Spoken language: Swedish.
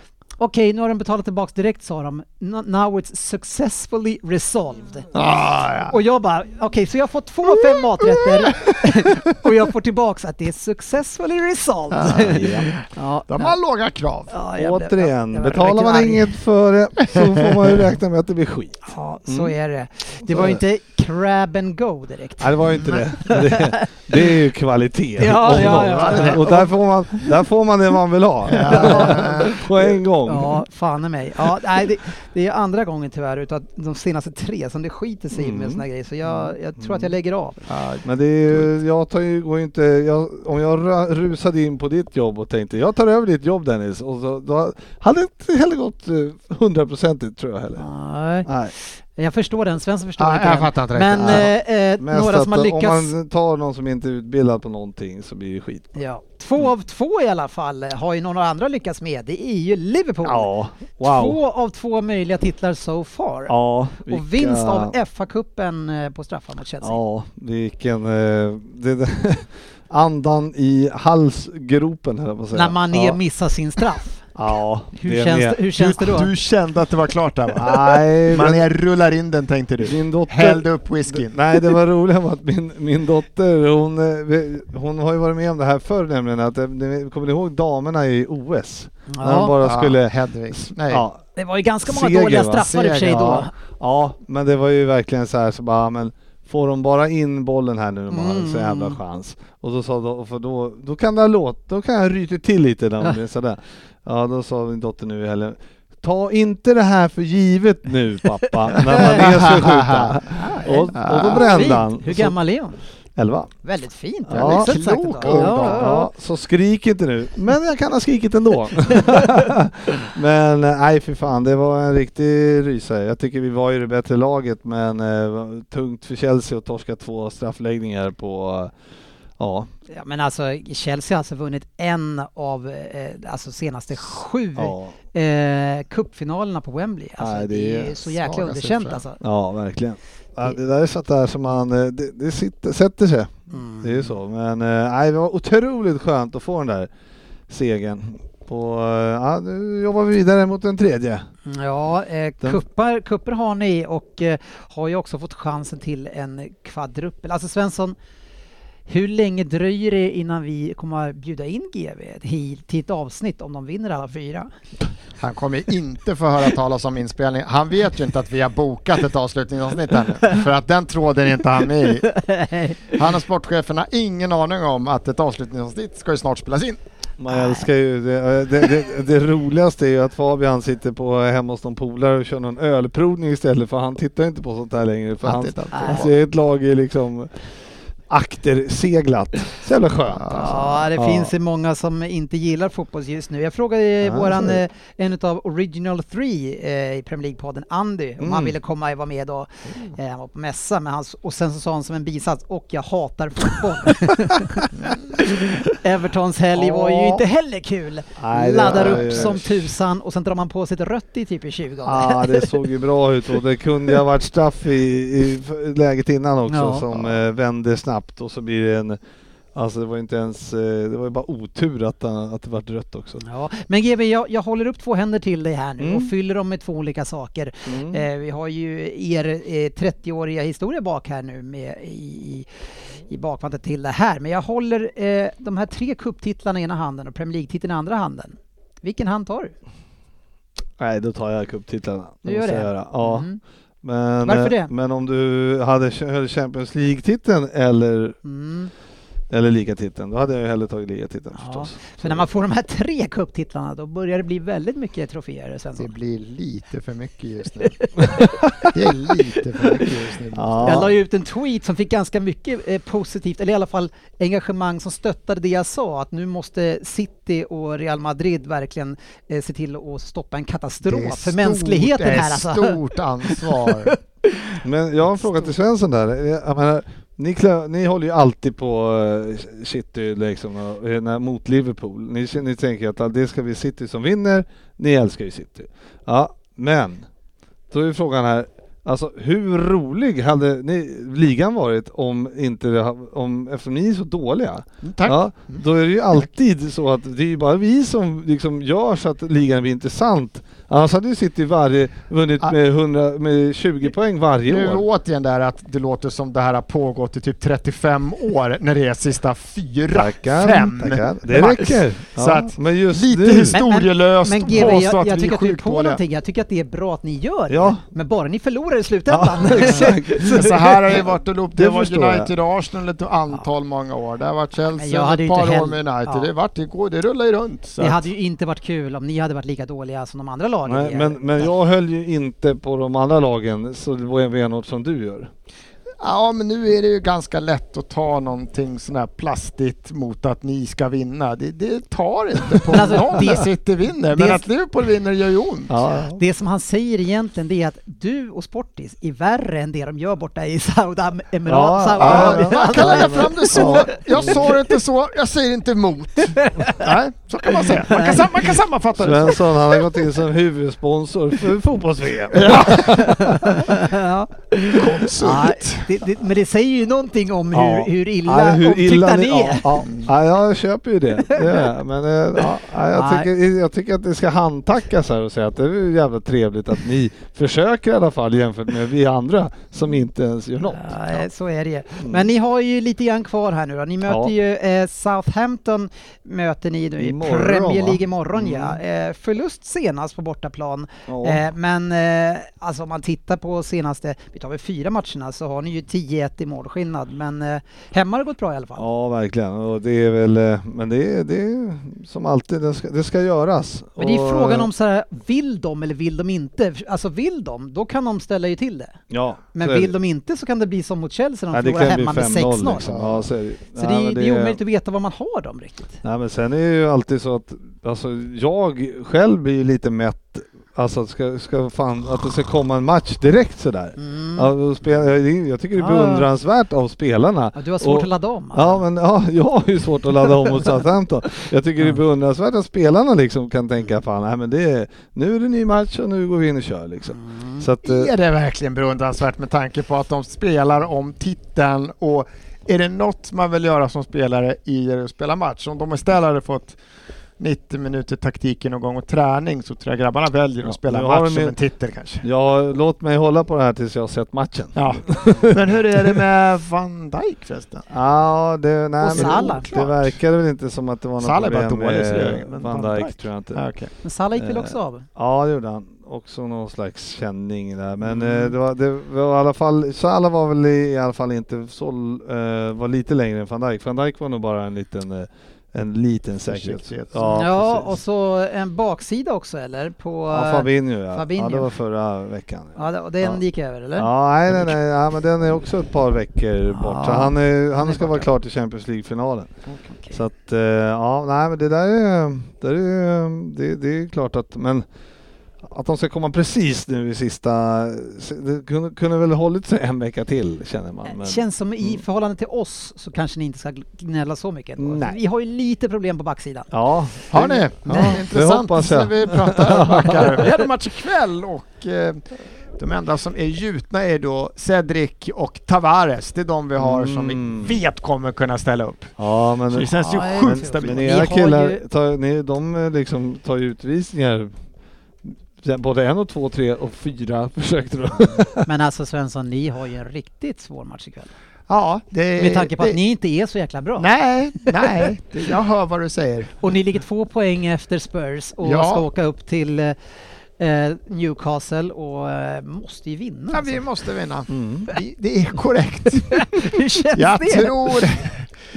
Okej, nu har de betalat tillbaks direkt sa de. "N- Now it's successfully resolved. Ah, ja. Och jag bara, okej så jag fått två av fem maträtter och jag får tillbaks att det är successfully resolved. Ja. Ja, De har låga krav. ja, jag blev- Återigen, jag blev betalar riktigt man arg. inget för det så får man ju räkna med att det blir skit. Ja, så Mm. är det. Det var ju inte crab and go direkt. Nej det var ju inte det. det. Det är ju kvalitet. Ja, ja, ja. Och där får, man, där får man det man vill ha. På en gång. Ja, fan i mig. Ja, nej, det, det är andra gången tyvärr utav de senaste tre som det skiter sig Mm. med såna grejer. Så jag, jag tror att jag lägger av. Ja, Men det är jag tar ju, går inte, jag, om jag rusade in på ditt jobb och tänkte jag tar över ditt jobb Dennis, och så, då hade det inte heller gått eh, hundraprocentigt tror jag heller. Nej, Nej. jag förstår den. Svensson förstår Ja, inte jag den. fattar inte Men riktigt. eh, eh, Mest några att som har lyckats... om man tar någon som inte är utbildad på någonting så blir det skit. Ja. Två av två i alla fall har ju några andra lyckats med. Det är ju Liverpool. Ja, wow. Två av två möjliga titlar so far. Ja, Och vinst av FA-cupen eh, på straffar mot Chelsea. Ja, vilken... Eh, det, andan i halsgropen höll jag på att säga. När man ja. missar sin straff. Ja, Hur det känns, det, hur känns det då? Du kände att det var klart där va? Nej, Man men är rullar in den tänkte du. min dotter... Hällde upp whiskyn. Nej, det var roligt att min, min dotter, hon, eh, hon har ju varit med om det här förr nämligen, att eh, kommer ni ihåg damerna i OS? När de bara skulle... Hedvigs. Nej. Ja, Det var ju ganska många Seger, dåliga straffar i och för sig då. ja. ja, men det var ju verkligen så här så bara, men får de bara in bollen här nu, de har en så Mm. jävla chans. Och då sa då, för då, då kan det ha låt, då kan jag ryta till lite när de blir sådär. Ja, då sa min dotter nu i helgen, ta inte det här för givet nu pappa, när man är så skjuta. Och, och då brände han. Hur gammal är hon? Elva. Väldigt fint. Ja, sagt klok ung ja, ja, Ja, så skrik inte nu. Men jag kan ha skrikit ändå. men eh, nej för fan, det var en riktig rysare. Jag tycker vi var ju det bättre laget men eh, tungt för Chelsea att torska två straffläggningar på eh, Ja, ja. Men alltså Chelsea har alltså vunnit en av eh, alltså senaste sju ja, eh, cupfinalerna på Wembley. Alltså, Nej, det, det är så jäkla underkänt alltså. ja verkligen. Ja, det där är sånt där som man, eh, det, det sitter, sätter sig. Mm. Det är ju så. Men eh, nej, det var otroligt skönt att få den där segern. På, eh, ja, nu jobbar vi vidare mot den tredje. Ja, eh, kuppar, kuppar har ni och eh, har ju också fått chansen till en kvadruppel. Alltså Svensson, hur länge dröjer det innan vi kommer att bjuda in GV till ett avsnitt om de vinner alla fyra? Han kommer inte få höra talas om inspelning. Han vet ju inte att vi har bokat ett avslutningsavsnitt ännu. För att den tråden är inte han med i. Han och sportchefen har ingen aning om att ett avslutningsavsnitt ska ju snart spelas in. Man älskar ju det, det, det, det roligaste är ju att Fabian sitter på hemma hos någon polare och kör någon ölprovning istället för han tittar inte på sånt här längre för Han hans, hans eget lag är liksom akterseglat. Så jävla skönt. alltså. Ja, det Ja. finns många som inte gillar fotboll just nu. Jag frågade Ja, våran, eh, en av Original Three eh, i Premier League-podden, Andy, om han Mm. ville komma och vara med då. Eh, han var på mässa, men han, och sen så sa han som en bisats, och jag hatar fotboll. Evertons helg var ju Ja. inte heller kul. Nej, Laddar upp aj, som tusan och sen drar man på sig ett rött i typ i 20 Ja, det såg ju bra ut och det kunde ju ha varit straff i, i läget innan också Ja. som eh, vände snabbt och så blir det en Alltså det var inte ens, eh, det var ju bara otur att, han- att det vart rött också. Ja, men GB, jag, jag håller upp två händer till dig här nu Mm. och fyller dem med två olika saker. Mm. Eh, vi har ju er eh, 30-åriga historia bak här nu med i, i, bakvantet till det här. Men jag håller eh, de här tre kupptitlarna i ena handen och Premier League-titeln i andra handen. Vilken hand tar du? Nej, då tar jag cuptitlarna. Du gör det? Ja. Mm. Men, Varför eh, det? men om du hade Champions League-titeln eller, Mm. Eller ligatiteln, då hade jag ju hellre tagit ligatiteln Ja. förstås. För när man får de här tre kupptitlarna då börjar det bli väldigt mycket troféer Det Svensson. blir lite för mycket just nu. Det är lite för mycket just nu. Ja. Jag la ju ut en tweet som fick ganska mycket eh, positivt, eller i alla fall engagemang som stöttade det jag sa, att nu måste City och Real Madrid verkligen eh, se till att stoppa en Det är katastrof för stort- mänskligheten det är här alltså. stort ansvar. Men jag har en fråga till Svensson där. Jag menar, ni, klö, ni håller ju alltid på uh, City liksom, när- mot Liverpool. Ni, ni tänker att ah, det ska bli City som vinner. Ni älskar ju City. Ja, men då är frågan här. Alltså hur rolig hade ni, ligan varit om inte det om, eftersom ni är så dåliga? Tack. Ja, då är det ju alltid så att det är ju bara vi som liksom gör så att ligan blir intressant. Annars hade ju City varje, vunnit Ah. med, 100, med 20 poäng varje Nu år. återigen där att det låter som det här har pågått i typ 35 år när det är sista fyra, Tackar, fem tackar. Det max. räcker. Så att men just Lite nu, historielöst Men GB, påstå jag, att jag vi tycker är att du är på dåliga. någonting. Jag tycker att det är bra att ni gör det. Ja. Men bara ni förlorar i Ja, slutändan. exakt. Så här har det varit och loop. Det, Det var. United och Arsenal ett antal många år. Det har varit Men jag Chelsea hade ett par år med United. ja. Det, det, går, det rullar ju runt. Så Det att- hade ju inte varit kul om ni hade varit lika dåliga som de andra lagen. Nej, men, men jag höll ju inte på de andra lagen så benhårt som du gör. Ja, men nu är det ju ganska lätt att ta någonting sån här plastigt mot att ni ska vinna. Det, det tar inte på alltså, någon det- när City vinner, men det- att Liverpool vinner gör ju ont. Ja. Det som han säger egentligen det är att du och Sportis är värre än det de gör borta i Saudiemiraten. Ja, Saudi- ja, Ja, man kan lägga fram det så. Ja. Jag sa det inte så, jag säger inte emot. Nej, så kan man säga. Man kan, man kan sammanfatta det så. Svensson han har gått in som huvudsponsor för fotbolls-VM. ja. Konsult. Det, det, men det säger ju någonting om hur, Ja. hur illa Ja, hur omtyckta illa ni är. ja, ja, ja, jag köper ju det. det. Men eh, ja, ja, jag, tycker, jag tycker att det ska handtackas här och säga att det är jävligt trevligt att ni försöker i alla fall jämfört med vi andra som inte ens gör något. Ja, så är det ju. Men ni har ju lite grann kvar här nu då. Ni möter Ja. ju eh, Southampton möter ni nu i Imorgon, Premier? League imorgon Mm. ja. Eh, förlust senast på bortaplan. Ja. Eh, men eh, alltså om man tittar på senaste, vi tar väl fyra matcherna så har ni ju 10-1 i målskillnad. Men eh, hemma har det gått bra i alla fall. Ja, verkligen. Och det är väl, eh, men det är, det är som alltid, det ska, det ska göras. Men det är Och, frågan om så här, vill de eller vill de inte? Alltså vill de, då kan de ställa ju till det. Ja, Men vill de inte så kan det bli som mot Chelsea, de det förlorar hemma med 5-0 6-0. liksom. Ja, så är det. Så Nej, det, det är omöjligt att veta vad man har dem riktigt. Nej men sen är det ju alltid så att alltså, jag själv blir ju lite mätt Alltså att, ska, ska fan, att det ska komma en match direkt sådär. Mm. Spela, jag tycker det är beundransvärt av spelarna. Ja, du har svårt Och- att ladda om. Alltså. Ja men ja, jag har ju svårt att ladda om mot Southampton. Jag tycker det är beundransvärt att spelarna liksom kan tänka fan, nej men det är, nu är det ny match och nu går vi in och kör liksom. Mm. Så att, eh, Är det verkligen beundransvärt med tanke på att de spelar om titeln och är det något man vill göra som spelare i att spela match? Om de istället hade fått 90 minuter taktiken och gång och träning så tror jag grabbarna väljer Ja, att spela nu har match som en titel kanske. ja, låt mig hålla på det här tills jag har sett matchen. Ja. Men hur är det med Van Dijk förresten? Ja, det, nej, Och men Salah. det verkade väl inte som att det var något Salah problem dålig, det med men Van Van Dijk Dijk. tror jag inte. Ja, okej. Men Salah gick väl Eh, också av? Ja, det gjorde han. Också någon slags känning där. Men Mm. eh, det, var, det var i alla fall, Salah var väl i, i alla fall inte så, eh, var lite längre än van Dijk. Van Dijk var nog bara en liten, en liten säkerhet. Ja, Ja, och så en baksida också eller? På, ja, Fabinho ja. Fabinho. ja. Det var förra veckan. Ja, och den Ja. gick över eller? Ja, nej, nej, nej, ja, men den är också ett par veckor bort. Så Ja. han, är, han ska vara klar till Champions League-finalen. Okej. Så att, eh, ja, nej men det där är, det, är, det, det är klart att, men att de ska komma precis nu i sista, det kunde, kunde väl hållit sig en vecka till känner man. Men, Känns som i Mm. förhållande till oss så kanske ni inte ska gnälla så mycket ändå. Nej. Vi har ju lite problem på backsidan. ja, Har ni? Ja, det intressant när jag. vi pratar backar. Vi hade match ikväll och eh, de enda som är gjutna är då Cedric och Tavares. Det är de vi har som Mm. vi vet kommer kunna ställa upp. ja men, Så det känns ju Ja, sjukt stabilt. men era killar, ju- tar, ni, de eh, liksom tar ju utvisningar både en och två, tre och fyra försökte de. Men alltså Svensson, ni har ju en riktigt svår match ikväll. Ja, det, Med tanke på det, att ni inte är så jäkla bra. Nej, nej, det, jag hör vad du säger. Och ni ligger två poäng efter Spurs och Ja. ska åka upp till eh, eh, Newcastle och eh, måste ju vinna. Ja, alltså. vi måste vinna. Mm. Vi- Det är korrekt. Hur känns Jag det? tror...